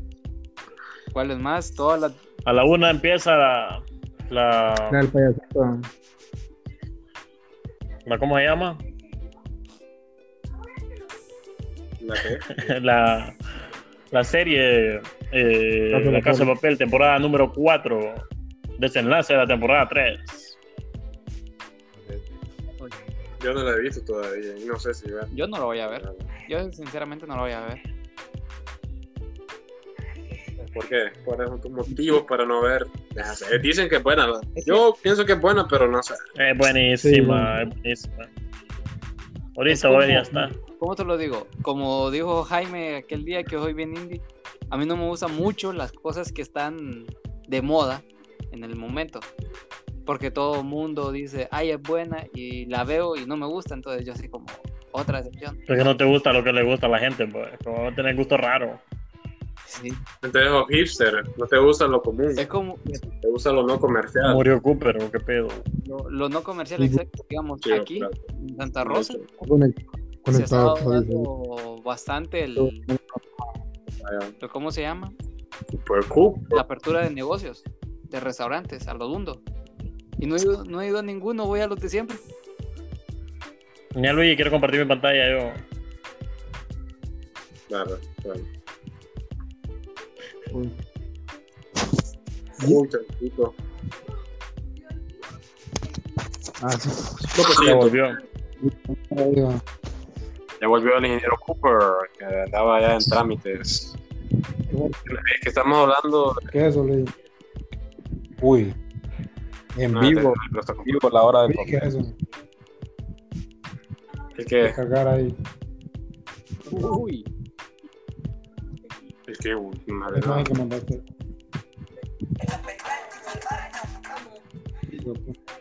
¿cuál es más? Todas las... A la una empieza la. Era la, el payasito. la- ¿Cómo se llama? ¿La qué? La, la serie eh, Casa de La Casa de Papel. Papel, temporada número 4. Desenlace de la temporada 3. Yo no la he visto todavía, y no sé si ver. Yo no lo voy a ver. Yo sinceramente no lo voy a ver. ¿Por qué? ¿Cuáles son tus motivos para no ver? Ya sé, Dicen que es buena. ¿no? Yo pienso que es buena, pero no sé. Es buenísima, es buenísima. Ahorita como- hoy ya está. ¿Cómo te lo digo? Como dijo Jaime aquel día que hoy bien indie, a mí no me gustan mucho las cosas que están de moda en el momento. Porque todo el mundo dice, ay, es buena y la veo y no me gusta, entonces yo así como otra excepción. Porque no te gusta lo que le gusta a la gente, pues. Como tener gusto raro. Sí. Entonces, o hipster, no te gusta lo común, Es como te gusta lo no comercial. Murió Cooper, ¿o qué pedo? lo, lo no comercial, Ujú. exacto, digamos, Sí, aquí claro. en Santa Rosa se estaba Conectado todo el- hablando bastante el, el- ¿cómo se llama? Pues cool. La apertura de negocios, de restaurantes, a lo dundo. Y no he ido, no he ido a ninguno, voy a los de siempre. Ya Luigi, quiero compartir mi pantalla yo. Claro, claro. Uy. Uy, tranquilo. Ah, sí, Se volvió. ahí va. Ya volvió el ingeniero Cooper, que andaba ya en trámites. Es que estamos hablando ¿Qué es eso, Luis? Uy. En Ah, vivo, te- lo está- en vivo la hora del ¿Qué es eso? El que, Cagar ahí. Uy, el que, uy, madre, Eso no. es que mandaste.